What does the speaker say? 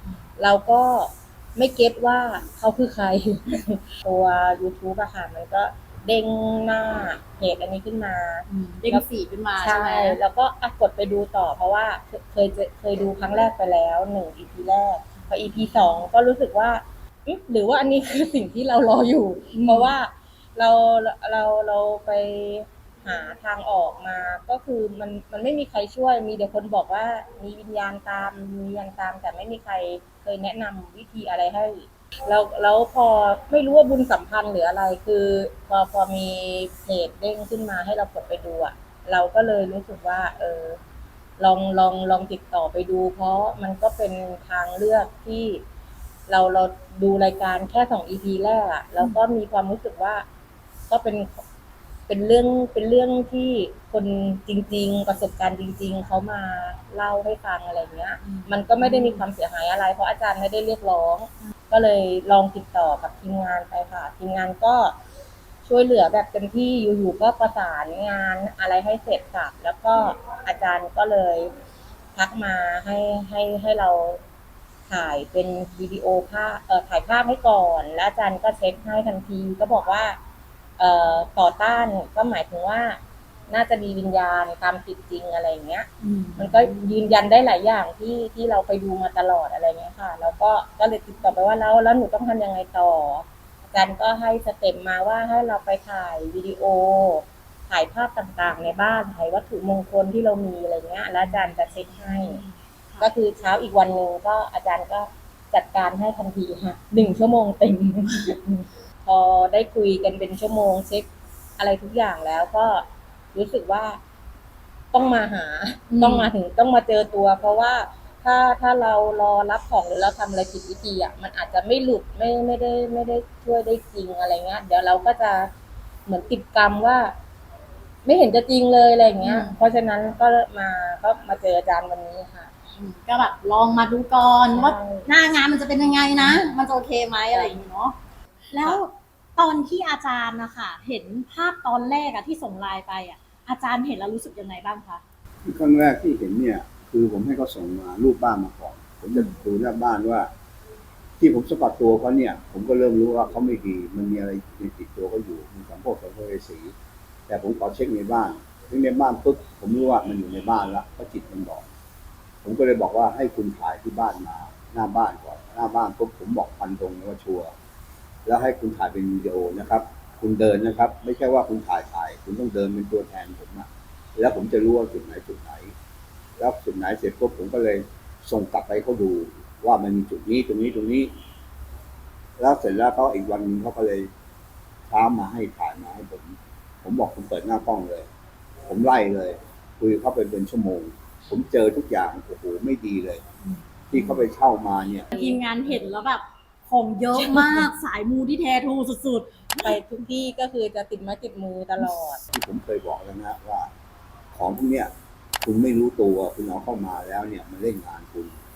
เราก็ไม่เก็ตว่าเขาคือใคร ตัว YouTube อะค่ะมันก็ เด้งหน้าเพจอันนี้ขึ้นมาเด้งสีขึ้นมาใช่ใช่ไหมแล้วก็อะกดไปดูต่อเพราะว่าเคยเจอเคยดูครั้งแรกไปแล้วหนึ่ง EP แรก พอ EP สองก็รู้สึกว่าเอ๊ะหรือว่าอันนี้คือสิ่งที่เรารออยู่ เพราะว่าเราเราเราไปหาทางออกมา ก็คือมันมันไม่มีใครช่วย มีแต่คนบอกว่ามีวิญญาณตามมีวิญญาณตามแต่ไม่มีใครเคยแนะนำวิธีอะไรให้ แล้วแล้วพอไม่รู้ว่าบุญสัมพันธ์หรืออะไรคือพอพอมีเพจเด้งขึ้นมาให้เรากดไปดูอะเราก็เลยรู้สึกว่า เออ ลองลองลองติดต่อไปดู เพราะมันก็เป็นทางเลือกที่เราเราดูรายการแค่สองอีพีแรกอะแล้วก็มีความรู้สึกว่าก็เป็น เป็นเรื่องเป็นเรื่องที่คนจริง ๆ ประสบการณ์จริง ๆเขามาเล่าให้ฟังอะไรเงี้ย มันก็ไม่ได้มีความเสียหายอะไร เพราะอาจารย์ไม่ได้เรียกร้อง ก็เลยลองติดต่อกับทีมงานไปค่ะทีมงานก็ช่วยเหลือแบบเต็มที่อยู่ๆก็ประสานงานอะไรให้เสร็จสับแล้วก็อาจารย์ก็เลยทักมาให้ให้ให้เราถ่ายเป็นวิดีโอภาพเอ่อถ่ายภาพให้ก่อน แล้วอาจารย์ก็เช็คให้ทันที ก็บอกว่าเอ่อ ต่อต้านก็หมายถึงว่า น่าจะมีวิญญาณตามติดจริงอะไรอย่างเงี้ย มันก็ยืนยันได้หลายอย่างที่ที่เราไปดูมาตลอดอะไรเงี้ยค่ะ แล้วก็ก็เลยติดต่อไปว่าแล้วแล้วหนูต้องทำยังไงต่ออาจารย์ก็ให้สเต็ปมาว่าให้เราไปถ่ายวิดีโอ ถ่ายภาพต่างๆ ในบ้านถ่ายวัตถุมงคลที่เรามีอะไรเงี้ย แล้วอาจารย์จะเช็คให้ ก็คือเช้าอีกวันหนึ่งก็อาจารย์ก็จัดการให้ทันทีค่ะหนึ่งชั่วโมงเต็ม พอได้คุยกันเป็นชั่วโมงเช็คอะไรทุกอย่างแล้วก็รู้สึกว่าต้องมาหาอืมต้องมาถึงต้องมาเจอตัว เพราะว่าถ้าถ้าเรารอรับของหรือเราทำอะไรผิดวิธีอะมันอาจจะไม่หลุดไม่ไม่ได้ไม่ได้ช่วยได้จริงอะไรเงี้ยเดี๋ยวเราก็จะเหมือนติดกรรมว่า ไม่เห็นจะจริงเลยอะไรเงี้ย เพราะฉะนั้นก็มาก็มาเจออาจารย์วันนี้ค่ะก็แบบลองมาดูก่อนว่าใช่หน้างานมันจะเป็นยังไงนะ มันจะโอเคไหมอะไรอย่างนี้เนาะ แล้วตอนที่อาจารย์นะคะเห็นภาพตอนแรกอะที่ส่งไลน์ไปอะอาจารย์เห็นแล้วรู้สึกยังไงบ้างคะครั้งแรกที่เห็นเนี่ย คือผมให้เขาส่งมารูปบ้านมาก่อนผมจะดูหน้าบ้านว่า ที่ผมสะกดตัวเขาเนี่ย ผมก็เริ่มรู้ว่าเขาไม่ดีมันมีอะไรติดตัวเขาอยู่มีสัมโพกสัมภเวสีแต่ผมขอเช็คในบ้านถึงในบ้านปุ๊บผมรู้ว่ามันอยู่ในบ้านแล้วเพราะจิตมันบอก ผมก็เลยบอกว่าให้คุณถ่ายที่บ้านมา หน้าบ้านก่อน หน้าบ้านปุ๊บผมบอกพันตรงเลยว่าชัวร์ แล้วให้คุณถ่ายเป็นวิดีโอนะครับ คุณเดินนะครับ ไม่ใช่ว่าคุณถ่ายถ่าย คุณต้องเดินเป็นตัวแทนผมนะแล้วผมจะรู้ว่าจุดไหนจุดไหน แล้วจุดไหนเสร็จปุ๊บผมก็เลยส่งกลับไปเขาดู ว่ามันมีจุดนี้ตรงนี้ตรงนี้ แล้วเสร็จแล้วเขาอีกวันนึงเขาก็เลยท้ามาให้ถ่ายมาให้ผม ผมบอกผมเปิดหน้ากล้องเลย ผมไล่เลยคุยเขาไปเป็นชั่วโมง ผมเจอทุกอย่างโอ้โหไม่ดีเลย ที่เขาไปเช่ามาเนี่ย ทีมงานเห็นแล้วแบบ ของเยอะมากสายมูที่แท้ทรูสุดไปทุกที่ก็คือจะติดไม้ติดมือตลอด ที่ผมเคยบอกแล้วนะว่า ของพวกเนี้ยคุณไม่รู้ตัวคุณเอาเข้ามาแล้วเนี่ย มันเล่นงานคุณ